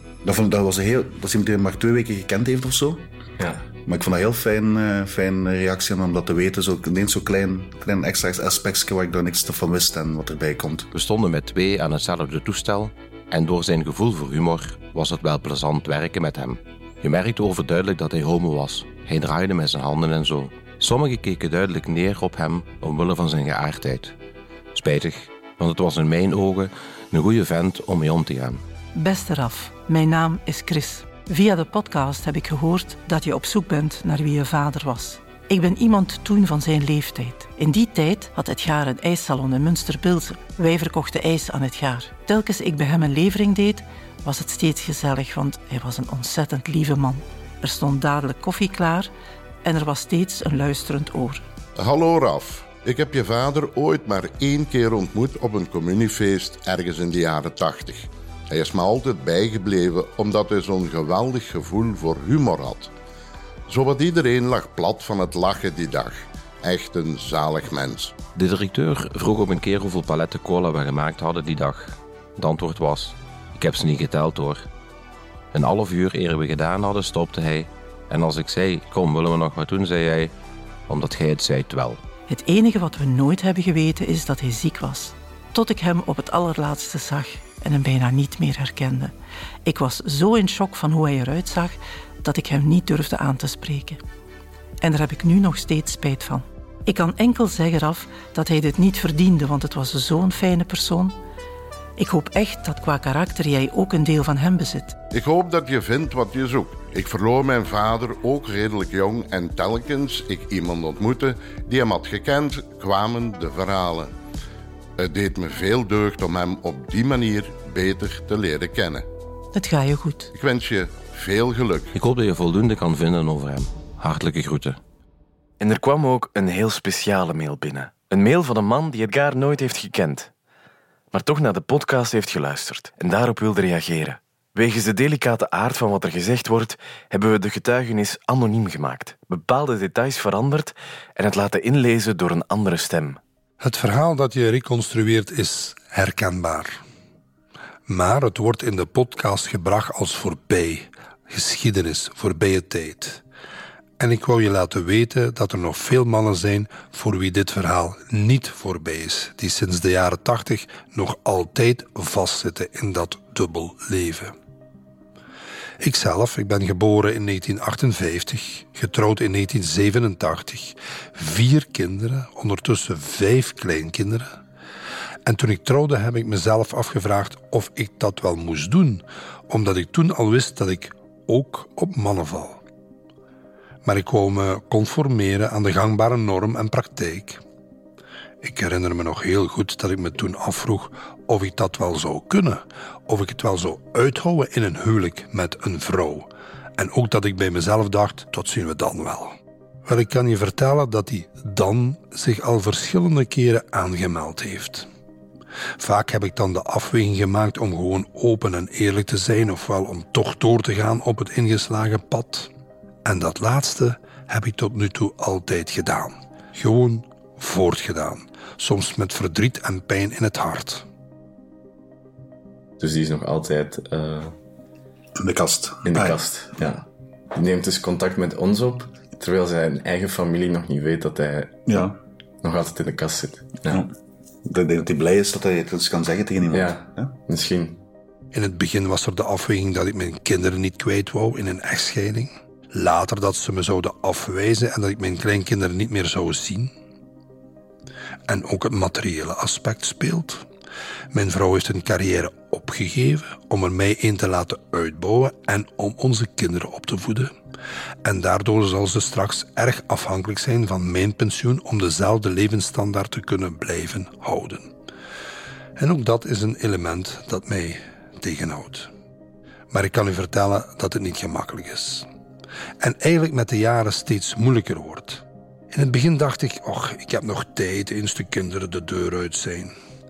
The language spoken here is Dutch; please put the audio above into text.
Dat, vond, ik- dat, was een heel, dat is iemand die hem maar twee weken gekend heeft of zo. Ja. Maar ik vond dat heel fijn, eh fijn reactie en om dat te weten. Zo, ineens zo'n klein, klein extra aspectje waar ik daar niks van wist en wat erbij komt. We stonden met twee aan hetzelfde toestel en door zijn gevoel voor humor was het wel plezant werken met hem. Je merkte overduidelijk dat hij homo was. Hij draaide met zijn handen en zo. Sommigen keken duidelijk neer op hem omwille van zijn geaardheid. Spijtig, want het was in mijn ogen een goede vent om mee om te gaan. Beste Raf, mijn naam is Chris. Via de podcast heb ik gehoord dat je op zoek bent naar wie je vader was. Ik ben iemand toen van zijn leeftijd. In die tijd had Edgaar een ijssalon in Münster-Bilzen. Wij verkochten ijs aan Edgaar. Telkens ik bij hem een levering deed, was het steeds gezellig, want hij was een ontzettend lieve man. Er stond dadelijk koffie klaar en er was steeds een luisterend oor. Hallo Raf. Ik heb je vader ooit maar één keer ontmoet op een communiefeest ergens in de jaren 80. Hij is me altijd bijgebleven omdat hij zo'n geweldig gevoel voor humor had. Zowat iedereen lag plat van het lachen die dag. Echt een zalig mens. De directeur vroeg op een keer hoeveel paletten cola we gemaakt hadden die dag. Het antwoord was: Ik heb ze niet geteld hoor. Een half uur eer we gedaan hadden, stopte hij. En als ik zei: Kom, willen we nog wat doen? zei hij: Omdat jij het zei, het wel. Het enige wat we nooit hebben geweten is dat hij ziek was. Tot ik hem op het allerlaatste zag en hem bijna niet meer herkende. Ik was zo in shock van hoe hij eruit zag dat ik hem niet durfde aan te spreken. En daar heb ik nu nog steeds spijt van. Ik kan enkel zeggen af dat hij dit niet verdiende, want het was zo'n fijne persoon. Ik hoop echt dat qua karakter jij ook een deel van hem bezit. Ik hoop dat je vindt wat je zoekt. Ik verloor mijn vader ook redelijk jong en telkens ik iemand ontmoette die hem had gekend, kwamen de verhalen. Het deed me veel deugd om hem op die manier beter te leren kennen. Het gaat je goed. Ik wens je veel geluk. Ik hoop dat je voldoende kan vinden over hem. Hartelijke groeten. En er kwam ook een heel speciale mail binnen. Een mail van een man die Edgar nooit heeft gekend, maar toch naar de podcast heeft geluisterd en daarop wilde reageren. Wegens de delicate aard van wat er gezegd wordt, hebben we de getuigenis anoniem gemaakt, bepaalde details veranderd en het laten inlezen door een andere stem. Het verhaal dat je reconstrueert is herkenbaar. Maar het wordt in de podcast gebracht als voorbij, geschiedenis, voorbije tijd. En ik wou je laten weten dat er nog veel mannen zijn voor wie dit verhaal niet voorbij is, die sinds de jaren 80 nog altijd vastzitten in dat dubbel leven. Ikzelf, ik ben geboren in 1958, getrouwd in 1987, vier kinderen, ondertussen vijf kleinkinderen. En toen ik trouwde heb ik mezelf afgevraagd of ik dat wel moest doen, omdat ik toen al wist dat ik ook op mannen val. Maar ik wou me conformeren aan de gangbare norm en praktijk. Ik herinner me nog heel goed dat ik me toen afvroeg of ik dat wel zou kunnen, of ik het wel zou uithouden in een huwelijk met een vrouw. En ook dat ik bij mezelf dacht, tot zien we dan wel. Wel, ik kan je vertellen dat die dan zich al verschillende keren aangemeld heeft. Vaak heb ik dan de afweging gemaakt om gewoon open en eerlijk te zijn, ofwel om toch door te gaan op het ingeslagen pad. En dat laatste heb ik tot nu toe altijd gedaan. Gewoon voortgedaan, soms met verdriet en pijn in het hart. Dus die is nog altijd eh, In de kast. in de Ah, ja. kast. Ja. Die neemt dus contact met ons op, terwijl zijn eigen familie nog niet weet dat hij Ja. nog altijd in de kast zit. Ja. ja. Ik denk dat hij blij is dat hij het eens kan zeggen tegen iemand. Ja. Misschien. In het begin was er de afweging dat ik mijn kinderen niet kwijt wou in een echtscheiding. Later dat ze me zouden afwijzen en dat ik mijn kleinkinderen niet meer zou zien. En ook het materiële aspect speelt. Mijn vrouw heeft een carrière opgegeven om er mij in te laten uitbouwen en om onze kinderen op te voeden. En daardoor zal ze straks erg afhankelijk zijn van mijn pensioen om dezelfde levensstandaard te kunnen blijven houden. En ook dat is een element dat mij tegenhoudt. Maar ik kan u vertellen dat het niet gemakkelijk is. En eigenlijk met de jaren steeds moeilijker wordt. In het begin dacht ik, och, ik heb nog tijd eens de kinderen de deur uit zijn.